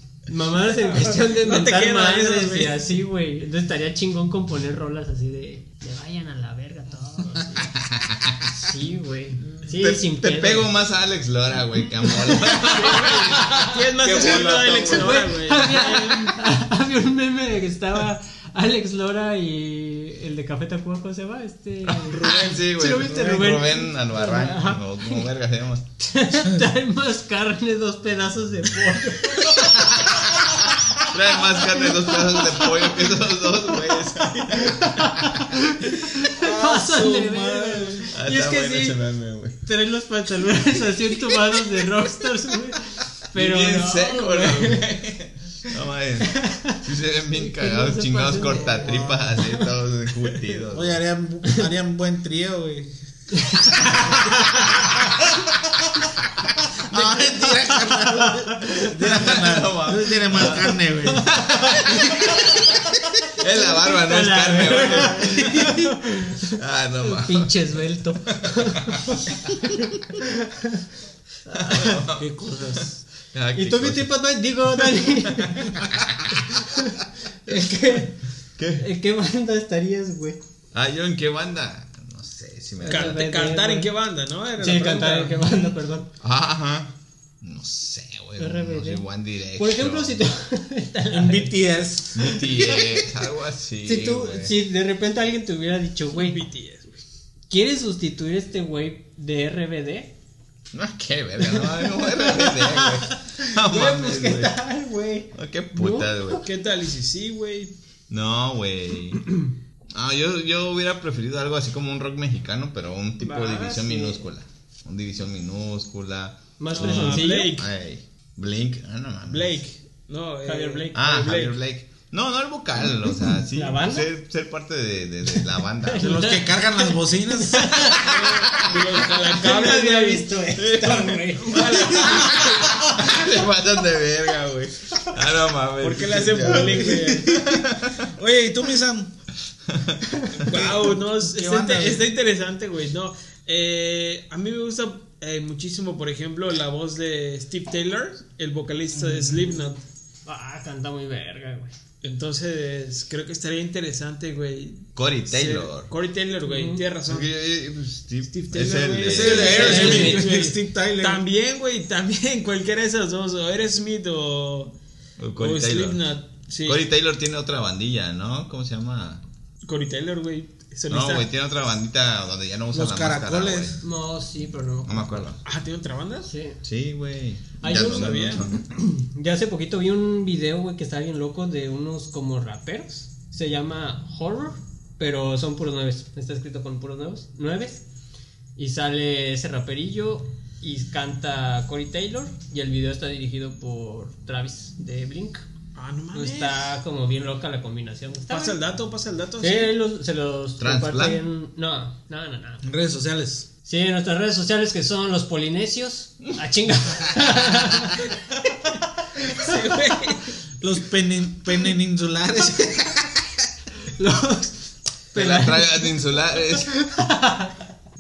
mamadas en cuestión de No te inventar quedan madres esas, y güey. así, güey. Entonces estaría chingón componer rolas así de. "Que vayan a la verga todos. y- Sí, güey. Sí, te, sin te pedo. pego más a Alex Lora, güey, que a Molo. ¿Quién más Qué es el bueno, de Alex güey. Lora, güey? Había, había un meme de que estaba Alex Lora y el de Café Tacuba, ¿cómo se va? Este. Rubén, sí, güey. ¿Sí lo viste, Rubén? Rubén Ajá. Albarrán, o como verga se llama. Trae más carne, dos pedazos de pollo. Trae más carne dos pedazos de pollo que esos dos güeyes. Pasan de su madre. verga, güey. Ah, Y es está que bueno sí, ese meme, güey. traen los pantalones así entubados de rockstars, güey. Pero bien no, seco, güey. güey. No mames. Sí se ven bien no cagados, se chingados pasen de- cortatripas así, todos curtidos. Oye, harían, harían buen trío, güey. No, mentira, carnal. Mentira, No, carnal. mames. Tú tienes más carne, güey. Es la barba, no es La carne, verga. güey. Ah, no mames. Pinche esbelto. Qué cosas. Ah, ¿Y qué tú, mi cosa. tipo, no? Digo, Dani. ¿En qué, ¿Qué? ¿En qué banda estarías, güey? Ah, ¿yo en qué banda? No sé si me. Ca- Can- de cantar en qué banda, ¿no? Era la Sí, pregunta. cantar en qué banda, perdón. Ah, ajá. No sé, güey. No RBD. sé, One Direction. Por ejemplo, si tú. En BTS. BTS, algo así. Si tú, güey. si de repente alguien te hubiera dicho, güey, BTS, güey. ¿quieres sustituir este güey de RBD? No, qué verga, no mames. como RBD, güey. No Güey, pues, mames, ¿qué güey. tal, güey? Ah, Qué putas, güey. ¿Qué tal? Y si sí, güey. No, güey. Ah, yo, yo hubiera preferido algo así como un rock mexicano, pero un tipo de Ah, división sí. minúscula. Un división minúscula. Más Ah, presencillo. Blake. Ay, Blink. Ah, no mames. Blake. No, eh, Javier Blake. Ah, Javier Blake. No, no el vocal, o sea, sí. ¿La banda? Ser, ser parte de, de- de la banda. De los que cargan las bocinas. De los Yo no jalacables, había güey. visto esto, güey. Se pasan de verga, güey. Ah, no mames. ¿Por qué le hacen Ya, bullying, güey? güey? Oye, ¿y tú, mi Sam? Wow, no, ¿Qué está, onda, inte- güey? está interesante, güey. No, eh, a mí me gusta eh, muchísimo, por ejemplo, la voz de Steve Taylor, el vocalista de Slipknot. Ah, canta muy verga, güey. Entonces, creo que estaría interesante, güey. Corey ser- Taylor. Corey Taylor, güey, Ujú. tienes razón. Es que, eh, pues, Steve, Steve es Taylor, el güey. de- Es el de Aerosmith, Aerosmith, güey. Steve Tyler. También, güey, también, cualquiera de esas dos, o Aerosmith o, o o Corey Taylor. Slipknot. Sí, Corey Taylor tiene otra bandilla, ¿no? ¿Cómo se llama? Corey Taylor, güey, No, solista. güey, tiene otra bandita donde ya no usan Los la máscara, caracoles. güey. No, sí, pero no. No me acuerdo. Ah, ¿tiene otra banda? Sí. Sí, güey. Ay, yo no no sabía. Ya hace poquito vi un video, güey, que está bien loco de unos como raperos. Se llama Horror, pero son puros nueves. Está escrito con puros nuevos. Nueves. Y sale ese raperillo y canta Corey Taylor. Y el video está dirigido por Travis de Blink. Ah, no mames. Está como bien loca la combinación. Está Pasa el bien. dato, pasa el dato. Sí, ahí los- se los ¿Transplant? comparten. No, no, no, no. En redes sociales. Sí, en nuestras redes sociales que son los polinesios. A chinga. Sí, güey. Los penen- peneninsulares. los Te la pelan- tragas de insulares.